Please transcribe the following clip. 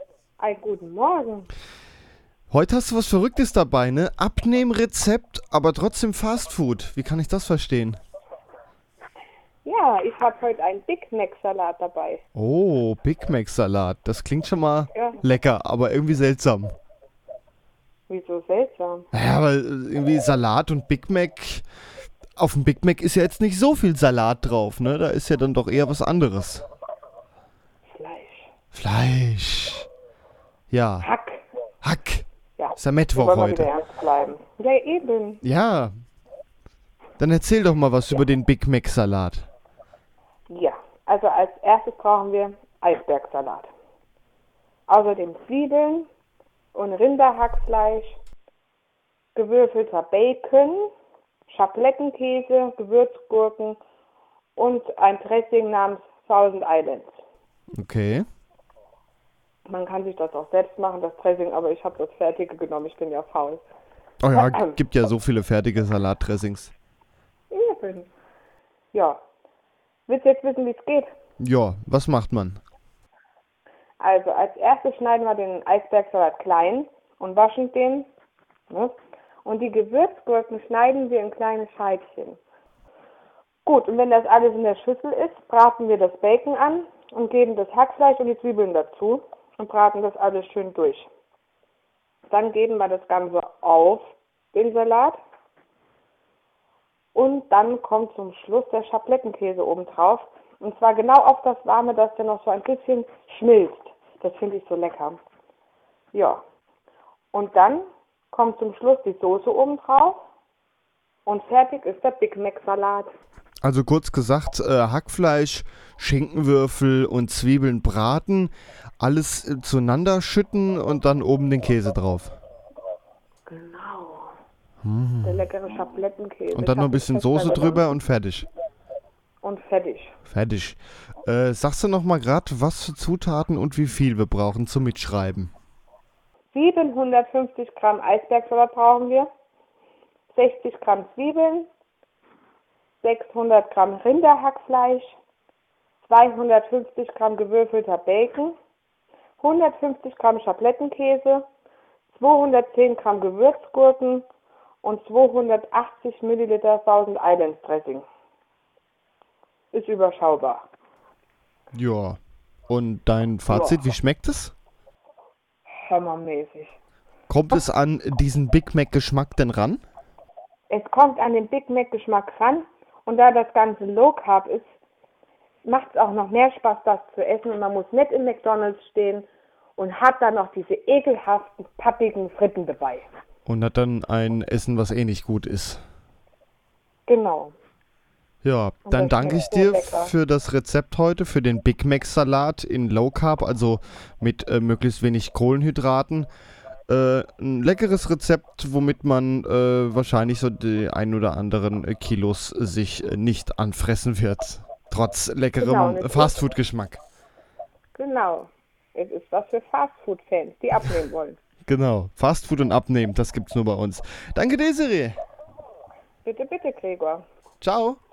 Ein guten Morgen. Heute hast du was Verrücktes dabei, ne? Abnehmrezept, aber trotzdem Fastfood. Wie kann ich das verstehen? Ja, ich habe heute einen Big Mac Salat dabei. Oh, Big Mac Salat. Das klingt schon mal Ja. lecker, aber irgendwie seltsam. Wieso seltsam? Naja, weil äh, irgendwie Salat und Big Mac. Auf dem Big Mac ist ja jetzt nicht so viel Salat drauf, ne? Da ist ja dann doch eher was anderes. Fleisch. Fleisch. Ja, Hack. Hack. Ja. Ist ja Mittwoch heute. Ja, eben. Ja. Dann erzähl doch mal was über den Big Mac Salat. Ja. Also als erstes brauchen wir Eisbergsalat. Außerdem Zwiebeln und Rinderhackfleisch, gewürfelter Bacon, Schablettenkäse, Gewürzgurken und ein Dressing namens Thousand Islands. Okay. Man kann sich das auch selbst machen, das Dressing, aber ich habe das fertige genommen, ich bin ja faul. Oh ja, gibt ja so viele fertige Salatdressings. Eben. Ja. Willst du jetzt wissen, wie es geht? Ja, was macht man? Also als erstes schneiden wir den Eisbergsalat klein und waschen den. Ne? Und die Gewürzgurken schneiden wir in kleine Scheibchen. Gut, und wenn das alles in der Schüssel ist, braten wir das Bacon an und geben das Hackfleisch und die Zwiebeln dazu und braten das alles schön durch. Dann geben wir das Ganze auf den Salat und dann kommt zum Schluss der Schablettenkäse oben drauf. Und zwar genau auf das Warme, dass der noch so ein bisschen schmilzt. Das finde ich so lecker. Ja. Und dann kommt zum Schluss die Soße oben drauf. Und fertig ist der Big Mac Salat. Also kurz gesagt, äh, Hackfleisch, Schinkenwürfel und Zwiebeln braten, alles äh, zueinander schütten und dann oben den Käse drauf. Genau. Der leckere Schablettenkäse. Mhm. Und dann noch ein bisschen Soße drüber und fertig. Und fertig. Fertig. Äh, sagst du noch mal gerade, was für Zutaten und wie viel wir brauchen zum Mitschreiben? 750 Gramm Eisbergsalat brauchen wir. 60 Gramm Zwiebeln. 600 Gramm Rinderhackfleisch. 250 Gramm gewürfelter Bacon. 150 Gramm Schablettenkäse. 210 Gramm Gewürzgurken und 280 Milliliter Thousand Islands Dressing. Ist überschaubar. Ja. Und dein Fazit, wie schmeckt es? Hammermäßig. Kommt es an diesen Big Mac Geschmack denn ran? Es kommt an den Big Mac Geschmack ran und da das Ganze Low Carb ist, macht es auch noch mehr Spaß, das zu essen und man muss nicht im McDonalds stehen und hat dann noch diese ekelhaften, pappigen Fritten dabei. Und hat dann ein Essen, was eh nicht gut ist. Genau. Ja, dann danke ich dir für das Rezept heute, für den Big Mac Salat in Low Carb, also mit äh, möglichst wenig Kohlenhydraten. Äh, ein leckeres Rezept, womit man äh, wahrscheinlich so die ein oder anderen äh, Kilos sich äh, nicht anfressen wird. Trotz Genau, leckerem es Fastfood-Geschmack. Genau. Es ist was für Fastfood-Fans, die abnehmen wollen. Genau. Fastfood und Abnehmen, das gibt's nur bei uns. Danke, Desiree. Bitte, bitte, Gregor. Ciao.